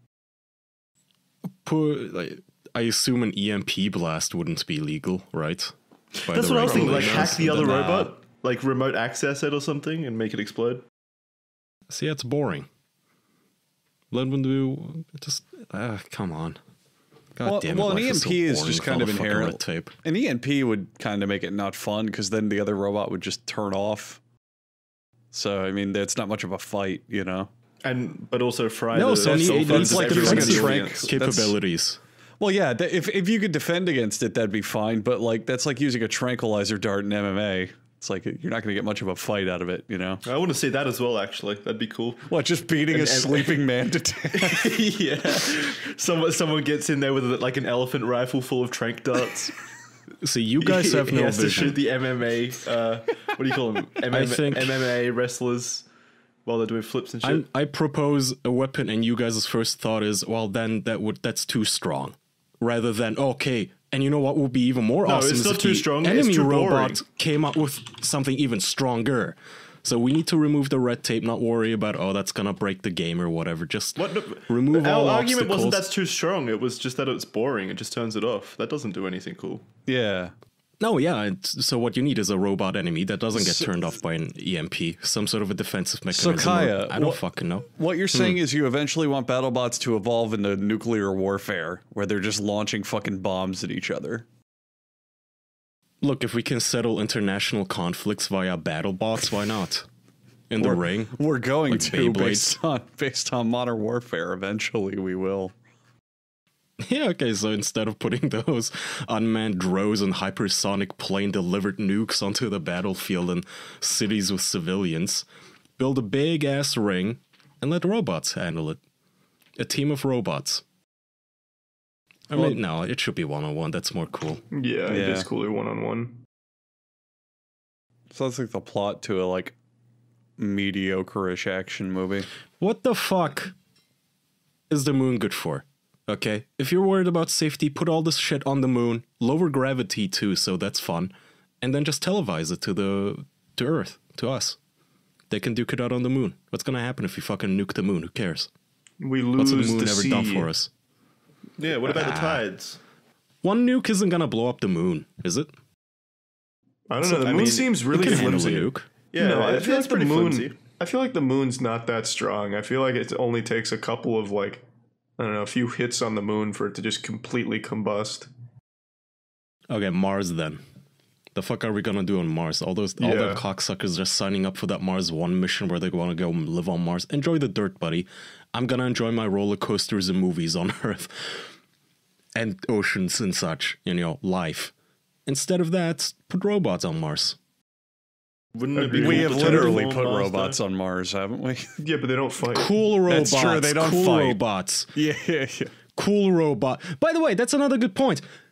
Put, like, I assume an EMP blast wouldn't be legal, right? By That's the what I was thinking. Like hack the other Then, uh, robot, like remote access it or something, and make it explode. See, it's boring. Let them do just ah, come on. God Well- damn it! well, an life is so EMP is just kind of inherent- red tape. An EMP would kind of make it not fun because then the other robot would just turn off. So I mean, it's not much of a fight, you know. And but also fry No, the so cell it's like of using a the trank- audience. That's- Capabilities. Well, yeah, th- if if you could defend against it, that'd be fine. But like, that's like using a tranquilizer dart in MMA. It's like you're not going to get much of a fight out of it, you know. I want to see that as well. Actually, that'd be cool. What, just beating a and- sleeping man to death? yeah, someone someone gets in there with like an elephant rifle full of trank darts. So you guys have he no has to shoot the MMA. Uh, what do you call them? MMA, think- MMA wrestlers while they're doing flips and shit. I, I propose a weapon, and you guys' first thought is, well, then that would that's too strong. Rather than okay, and you know what would be even more No, awesome? it's is not if too the strong, it's Enemy too boring. robot came up with something even stronger. So we need to remove the red tape. Not worry about oh that's gonna break the game or whatever. Just What? No, remove our all argument wasn't that's too strong. It was just that it's boring. It just turns it off. That doesn't do anything cool. Yeah. No, yeah. So what you need is a robot enemy that doesn't get So- turned off by an EMP, some sort of a defensive mechanism. or- Kaya, I don't what- fucking know. What you're hmm. saying is you eventually want BattleBots to evolve into nuclear warfare, where they're just launching fucking bombs at each other. Look, if we can settle international conflicts via BattleBots, why not? In the We're- ring. We're going Like to Beyblades. based on based on modern warfare. Eventually, we will. Yeah, okay, so instead of putting those unmanned drones and hypersonic plane delivered nukes onto the battlefield and cities with civilians, build a big ass ring and let robots handle it. A team of robots. I Well- mean, no, it should be one on one. That's more cool. Yeah, it is cooler one on one. Sounds like the plot to a like mediocre-ish action movie. What the fuck is the moon good for? Okay, if you're worried about safety, put all this shit on the moon, lower gravity too, so that's fun, and then just televise it to the to Earth, to us. They can duke it out on the moon. What's gonna happen if you fucking nuke the moon? Who cares? We lose What's the moon the ever sea. done for us? Yeah. What about the Ah. tides? One nuke isn't gonna blow up the moon, is it? I don't know. The I moon mean, seems really can handle a flimsy. nuke. Yeah, no, I it feel feels like the pretty moon. flimsy. I feel like the moon's not that strong. I feel like it only takes a couple of like, I don't know, a few hits on the moon for it to just completely combust. Okay, Mars then. The fuck are we gonna do on Mars? All those all the Yeah. cocksuckers just signing up for that Mars One mission where they want to go live on Mars. Enjoy the dirt, buddy. I'm gonna enjoy my roller coasters and movies on Earth and oceans and such. You know, life. Instead of that, put robots on Mars. Wouldn't it be We We have literally put Mars, robots though? on Mars, haven't we? Yeah, but they don't fight. Cool robots. That's true, they don't cool fight. robots. yeah, yeah, yeah. cool robot. By the way, that's another good point.